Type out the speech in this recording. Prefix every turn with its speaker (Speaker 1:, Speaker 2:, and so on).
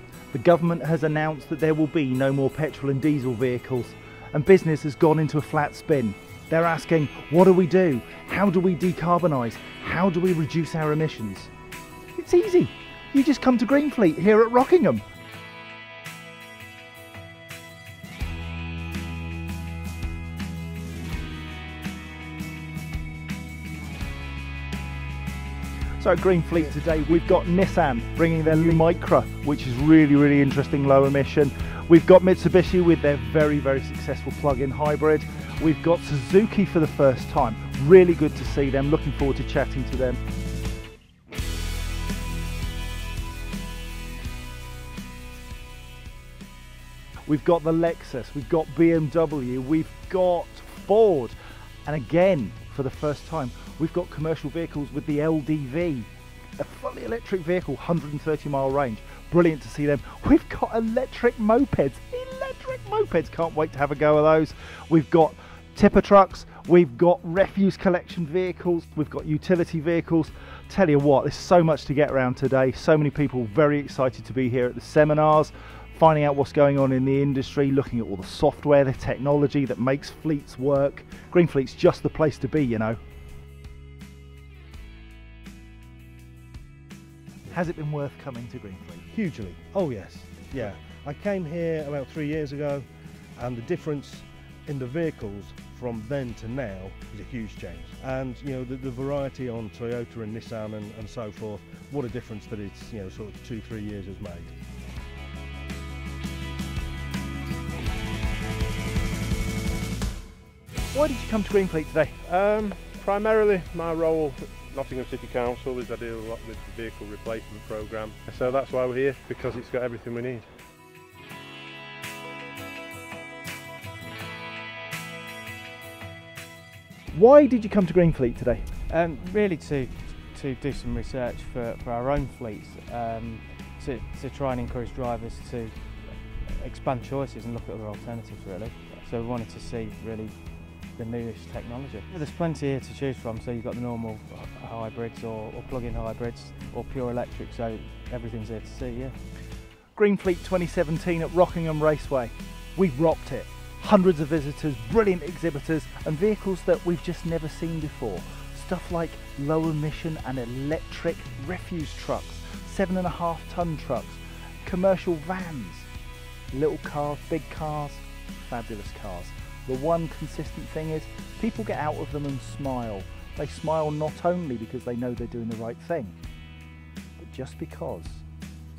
Speaker 1: The government has announced that there will be no more petrol and diesel vehicles, and business has gone into a flat spin. They're asking, what do we do? How do we decarbonise? How do we reduce our emissions? It's easy. You just come to Greenfleet here at Rockingham. So at Greenfleet today we've got Nissan bringing their new Micra which is really really interesting low emission. We've got Mitsubishi with their very very successful plug-in hybrid. We've got Suzuki for the first time. Really good to see them. Looking forward to chatting to them. We've got the Lexus, we've got BMW, we've got Ford, and again, for the first time, we've got commercial vehicles with the LDV, a fully electric vehicle, 130 mile range. Brilliant to see them. We've got electric mopeds, electric mopeds. Can't wait to have a go of those. We've got tipper trucks, we've got refuse collection vehicles, we've got utility vehicles. Tell you what, there's so much to get around today. So many people very excited to be here at the seminars, finding out what's going on in the industry, looking at all the software, the technology that makes fleets work. Greenfleet's just the place to be, you know. Has it been worth coming to Greenfleet?
Speaker 2: Hugely. Oh yes. Yeah. I came here about three years ago and the difference in the vehicles from then to now is a huge change. And you know the, the variety on Toyota and Nissan and, and so forth, what a difference that it's you know sort of two, three years has made.
Speaker 1: Why did you come to Greenfleet today?
Speaker 3: Um, primarily my role at Nottingham City Council is I deal a lot with the vehicle replacement programme. So that's why we're here, because it's got everything we need.
Speaker 1: Why did you come to Greenfleet today?
Speaker 4: Um, really to to do some research for, for our own fleets, um, to, to try and encourage drivers to expand choices and look at other alternatives really. So we wanted to see really the newest technology. There's plenty here to choose from, so you've got the normal hybrids or, or plug-in hybrids or pure electric, so everything's here to see, yeah.
Speaker 1: Greenfleet 2017 at Rockingham Raceway. We've rocked it. Hundreds of visitors, brilliant exhibitors and vehicles that we've just never seen before. Stuff like low emission and electric refuse trucks, seven and a half ton trucks, commercial vans, little cars, big cars, fabulous cars. The one consistent thing is people get out of them and smile. They smile not only because they know they're doing the right thing, but just because